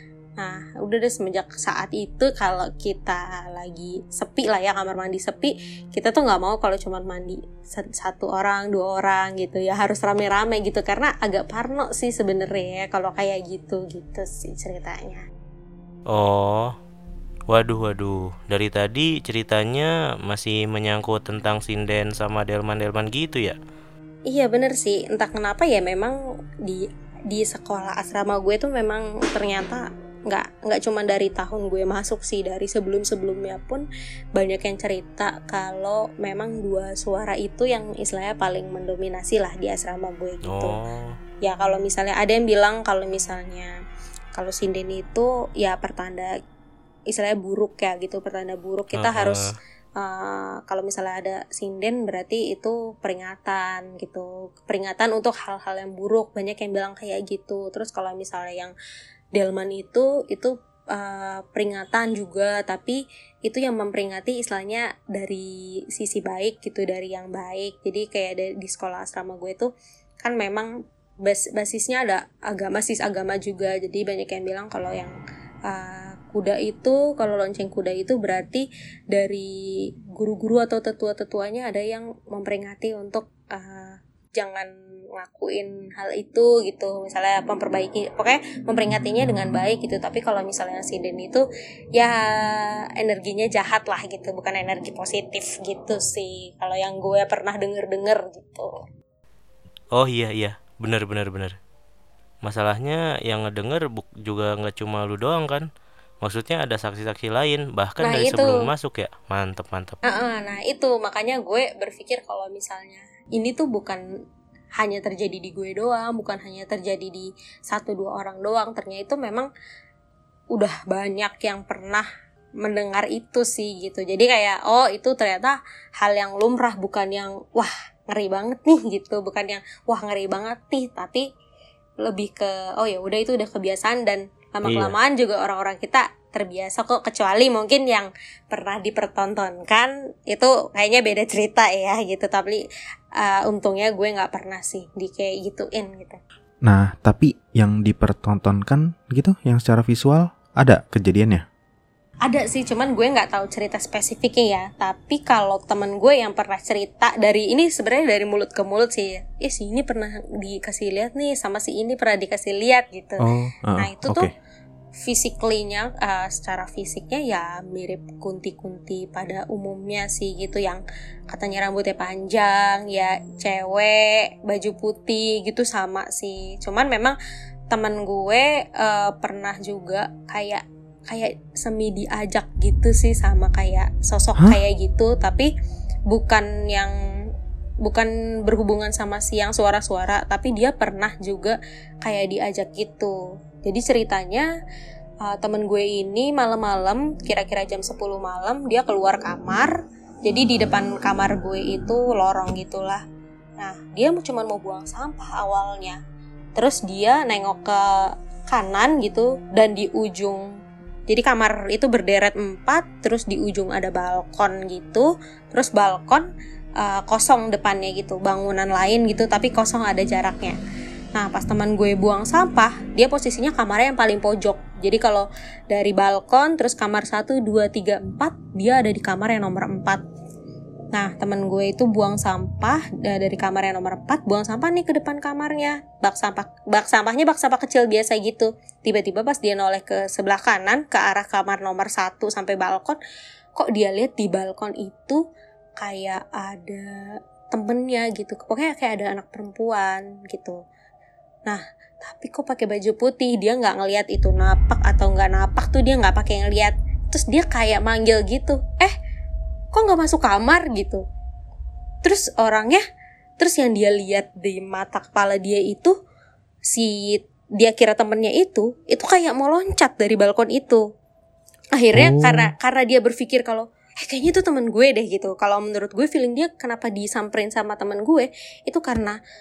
Nah, udah deh semenjak saat itu kalau kita lagi sepi lah ya kamar mandi sepi, kita tuh nggak mau kalau cuma mandi sa- satu orang, dua orang gitu ya harus rame-rame gitu karena agak parno sih sebenarnya ya kalau kayak gitu gitu sih ceritanya. Oh. Waduh, waduh. Dari tadi ceritanya masih menyangkut tentang sinden sama delman-delman gitu ya? Iya bener sih, entah kenapa ya memang di di sekolah asrama gue tuh memang ternyata nggak nggak cuma dari tahun gue masuk sih dari sebelum sebelumnya pun banyak yang cerita kalau memang dua suara itu yang istilahnya paling mendominasi lah di asrama gue gitu Oh. ya kalau misalnya ada yang bilang kalau misalnya kalau sinden itu ya pertanda istilahnya buruk ya gitu pertanda buruk kita Heeh. harus uh, kalau misalnya ada sinden berarti itu peringatan gitu peringatan untuk hal-hal yang buruk banyak yang bilang kayak gitu terus kalau misalnya yang delman itu itu uh, peringatan juga tapi itu yang memperingati istilahnya dari sisi baik gitu dari yang baik. Jadi kayak ada di sekolah asrama gue tuh kan memang bas basisnya ada agama sis agama juga. Jadi banyak yang bilang kalau yang uh, kuda itu kalau lonceng kuda itu berarti dari guru-guru atau tetua-tetuanya ada yang memperingati untuk uh, jangan ngelakuin hal itu gitu misalnya memperbaiki pokoknya memperingatinya dengan baik gitu tapi kalau misalnya sinden itu ya energinya jahat lah gitu bukan energi positif gitu sih kalau yang gue pernah denger-denger gitu Oh iya iya, bener bener bener. Masalahnya yang ngedenger juga nggak cuma lu doang kan? Maksudnya ada saksi-saksi lain bahkan Nah, dari itu. sebelum masuk ya. Mantep mantep. Ah, nah itu makanya gue berpikir kalau misalnya ini tuh bukan hanya terjadi di gue doang, bukan hanya terjadi di satu dua orang doang. Ternyata itu memang udah banyak yang pernah mendengar itu sih gitu. Jadi kayak oh itu ternyata hal yang lumrah bukan yang wah ngeri banget nih gitu, bukan yang wah ngeri banget nih, tapi lebih ke oh ya udah itu udah kebiasaan dan lama kelamaan juga orang-orang kita terbiasa kok kecuali mungkin yang pernah dipertontonkan itu kayaknya beda cerita ya gitu tapi uh, untungnya gue nggak pernah sih di kayak gituin gitu Nah, tapi yang dipertontonkan gitu, yang secara visual ada kejadiannya. Ada sih, cuman gue nggak tahu cerita spesifiknya ya. Tapi kalau temen gue yang pernah cerita dari ini sebenarnya dari mulut ke mulut sih. Ya si ini pernah dikasih lihat nih, sama si ini pernah dikasih lihat gitu. Oh, uh, nah itu oke. tuh physically-nya uh, secara fisiknya ya mirip kunti-kunti pada umumnya sih gitu yang katanya rambutnya panjang ya cewek baju putih gitu sama sih. Cuman memang teman gue uh, pernah juga kayak kayak semi diajak gitu sih sama kayak sosok Hah? kayak gitu. Tapi bukan yang bukan berhubungan sama si yang suara-suara tapi dia pernah juga kayak diajak gitu jadi ceritanya uh, temen gue ini malam-malam kira-kira jam 10 malam dia keluar kamar. Jadi di depan kamar gue itu lorong gitulah. Nah dia cuma mau buang sampah awalnya. Terus dia nengok ke kanan gitu dan di ujung jadi kamar itu berderet empat terus di ujung ada balkon gitu. Terus balkon uh, kosong depannya gitu bangunan lain gitu tapi kosong ada jaraknya nah pas teman gue buang sampah dia posisinya kamarnya yang paling pojok jadi kalau dari balkon terus kamar 1, 2, 3, 4 dia ada di kamar yang nomor 4 Nah, temen gue itu buang sampah da- dari kamar yang nomor 4, buang sampah nih ke depan kamarnya. Bak sampah bak sampahnya bak sampah kecil biasa gitu. Tiba-tiba pas dia noleh ke sebelah kanan ke arah kamar nomor 1 sampai balkon, kok dia lihat di balkon itu kayak ada temennya gitu. Pokoknya kayak ada anak perempuan gitu. Nah, tapi kok pakai baju putih dia nggak ngelihat itu napak atau nggak napak tuh dia nggak pakai ngelihat. Terus dia kayak manggil gitu. Eh, kok nggak masuk kamar gitu terus orangnya terus yang dia lihat di mata kepala dia itu si dia kira temennya itu itu kayak mau loncat dari balkon itu akhirnya Oh. karena karena dia berpikir kalau eh kayaknya itu temen gue deh gitu kalau menurut gue feeling dia kenapa disamperin sama temen gue itu karena